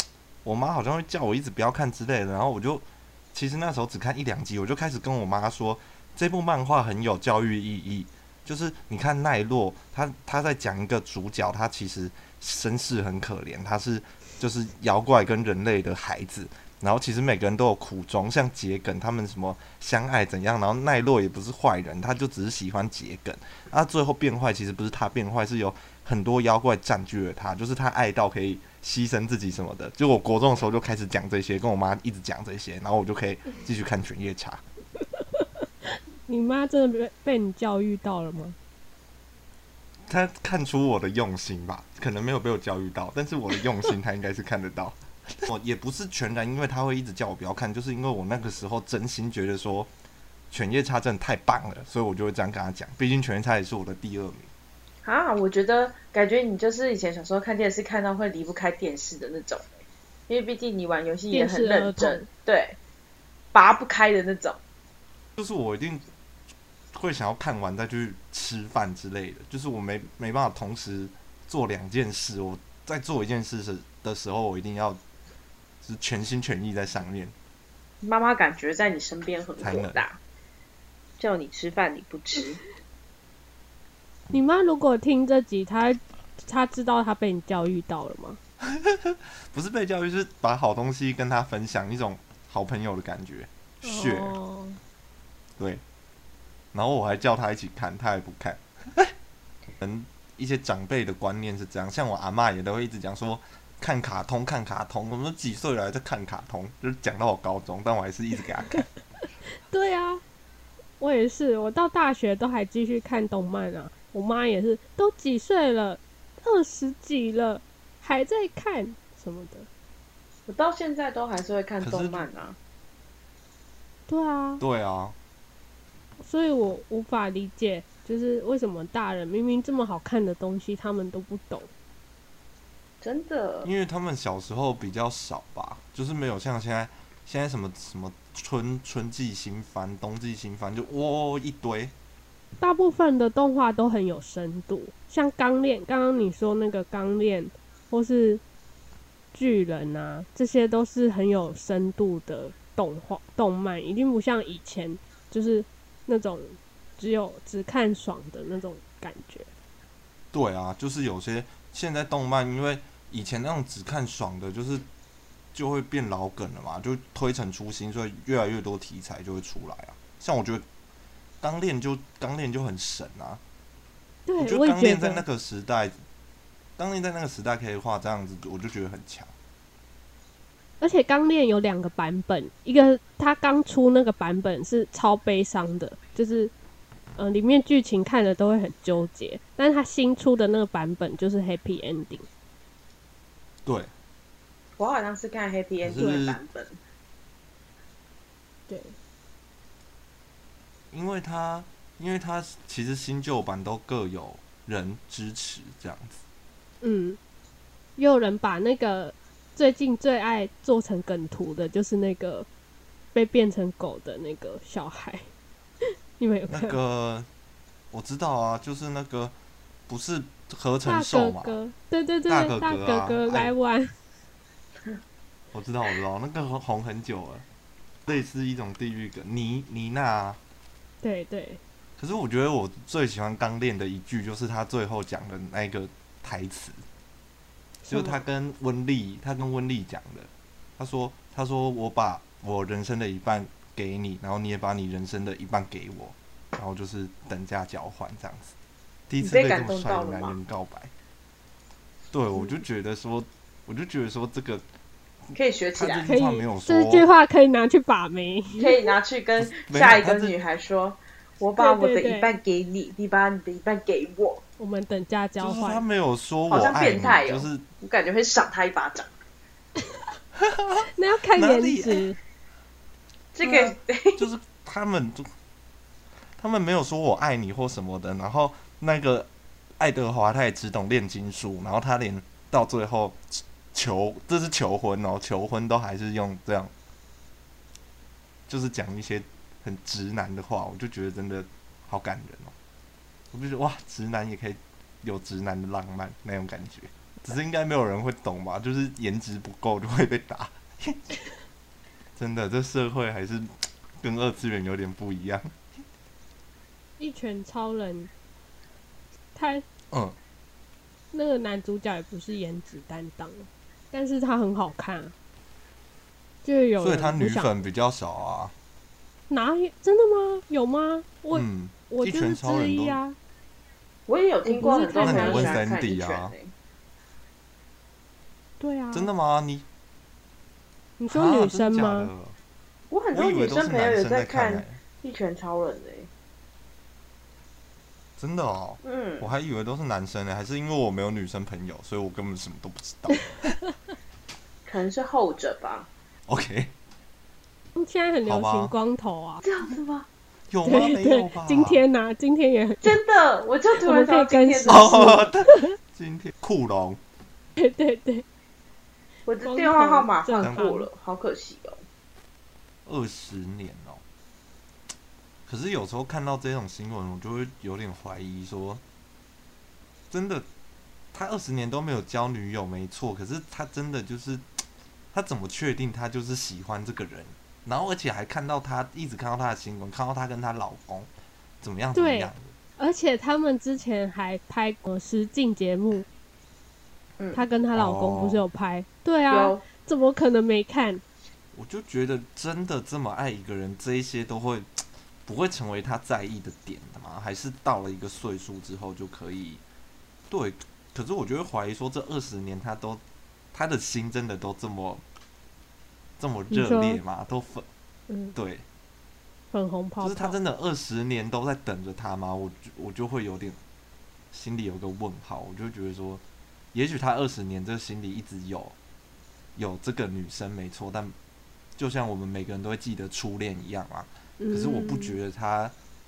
我妈好像会叫我一直不要看之类的，然后我就其实那时候只看一两集，我就开始跟我妈说这部漫画很有教育意义，就是你看奈落，他他在讲一个主角，他其实身世很可怜，他是就是妖怪跟人类的孩子。然后其实每个人都有苦衷，像桔梗他们什么相爱怎样，然后奈落也不是坏人，他就只是喜欢桔梗。那啊最后变坏，其实不是他变坏，是有很多妖怪占据了他，就是他爱到可以牺牲自己什么的。就我国中的时候就开始讲这些，跟我妈一直讲这些，然后我就可以继续看《犬夜叉》。你妈真的被被你教育到了吗？她看出我的用心吧，可能没有被我教育到，但是我的用心她应该是看得到。 我也不是全然因为她会一直叫我不要看，就是因为我那个时候真心觉得说《犬夜叉》真的太棒了，所以我就会这样跟她讲。毕竟《犬夜叉》也是我的第二名。啊，我觉得感觉你就是以前小时候看电视看到会离不开电视的那种，因为毕竟你玩游戏也很认哦电视儿童真，对，拔不开的那种。就是我一定会想要看完再去吃饭之类的，就是我没没办法同时做两件事。我在做一件事时的时候，我一定要是全心全意在上面。妈妈感觉在你身边很才火能 大，叫你吃饭你不吃，你妈如果听这集，她她知道她被你教育到了吗？不是被教育，是把好东西跟他分享，一种好朋友的感觉。血、哦，对，然后我还叫他一起看，他也不看。可能一些长辈的观念是这样，像我阿嬷也都会一直讲说看卡通看卡通，我们都几岁了还在看卡通，就是讲到我高中，但我还是一直给她看。对啊，我也是，我到大学都还继续看动漫啊。我妈也是，都几岁了，二十几了，还在看什么的。我到现在都还是会看可是动漫啊。对啊，对啊，所以我无法理解，就是为什么大人明明这么好看的东西，他们都不懂。真的，因为他们小时候比较少吧，就是没有像现在现在什么什么春春季新番、冬季新番，就哇一堆。大部分的动画都很有深度，像《钢炼》，刚刚你说那个《钢炼》，或是《巨人》啊，这些都是很有深度的动画动漫，一定不像以前就是那种只有只看爽的那种感觉。对啊，就是有些现在动漫，因为以前那种只看爽的，就是就会变老梗了嘛，就推陈出新，所以越来越多题材就会出来啊。像我觉得《钢炼》就《钢炼》就很神啊，对，我觉我得也钢觉炼在那得，个时代，钢炼在那个时代可以画这样子，我就觉得很强。而且《钢炼》有两个版本，一个它刚出那个版本是超悲伤的，就是嗯、呃里面剧情看了都会很纠结，但是它新出的那个版本就是 Happy Ending。对，我好像是看可 Happy 是 Ending 的版本。对，因为它因为它其实新旧版都各有人支持这样子。嗯，也有人把那个最近最爱做成梗图的，就是那个被变成狗的那个小孩，你们有那看？ 个我知道啊，就是那个不是合大成兽哥嘛，哥，对对对，大大哥哥啊哥哥哎来玩，我知道，我知道，那个红很久了，类似一种地狱梗。妮妮娜、啊，对对，可是我觉得我最喜欢刚练的一句，就是他最后讲的那个台词，什就么是他跟温丽，他跟温丽讲的。他说：“他说我把我人生的一半给你，然后你也把你人生的一半给我，然后就是等价交换这样子。”第一次你被被这感么动帅到的了男吗人告白，对我就觉得说，我就觉得说这个可以学起他来，这可句以话没有，说这句话可以拿去把妹。可以拿去跟没有下一个他是女孩说：“我把我的对对对一半给你，你把你的一半给我。我们等价交就是他换，没有说我好像爱变态你，哦就是”我感觉会赏她一巴掌。那要看哪颜里哎值。这对个啊就是他们就他们没有说我爱你或什么的，然后那个爱德华他也只懂炼金术，然后他连到最后求这是求婚哦，求婚都还是用这样，就是讲一些很直男的话，我就觉得真的好感人哦，我就觉得哇，直男也可以有直男的浪漫那种感觉。只是应该没有人会懂吧，就是颜值不够就会被打。 真的，这社会还是跟二次元有点不一样。一拳超人，他嗯，那个男主角也不是颜值担当，但是他很好看啊，就有所以人他不女想粉比较少啊。哪有真的吗？有吗？我、啊嗯，我一就拳是超之人一都啊， 我也有听过很多那朋你友喜问欢看一 Sandy 拳啊欸对啊，真的吗？你你你说女生真的吗？？假的我很多我以为女都是生朋友男有生在看、看欸，一拳超人欸诶。真的哦。嗯我，还以为都是男生呢、欸还是因为我没有女生朋友，所以我根本什么都不知道。可能是后者吧。 OK，嗯现在很流好行吧光头啊，这样子吗？有吗？对没有对吧？，今天呐、今天也很真的，我就突然想到今天我们可以更的，哦，对今天库龙对对对，我的电话号码换过光头了，好可惜哦。二十年哦。可是有时候看到这种新闻，我就会有点怀疑说，真的，他二十年都没有交女友，没错。可是他真的就是，他怎么确定他就是喜欢这个人？然后而且还看到他一直看到他的新闻，看到他跟她老公怎么样怎么对样。而且他们之前还拍过实境节目，嗯，她跟她老公哦不是有拍？对啊，有怎么可能没看？我就觉得真的这么爱一个人，这一些都会不会成为他在意的点的吗？还是到了一个岁数之后就可以对，可是我就会怀疑说，这二十年他都他的心真的都这么这么你热说烈吗？都粉嗯，对，粉红泡泡，就是他真的二十年都在等着他吗？我就我就会有点心里有个问号，我就会觉得说，也许他二十年这心里一直有有这个女生没错，但就像我们每个人都会记得初恋一样啊。嗯可是我不得，觉得他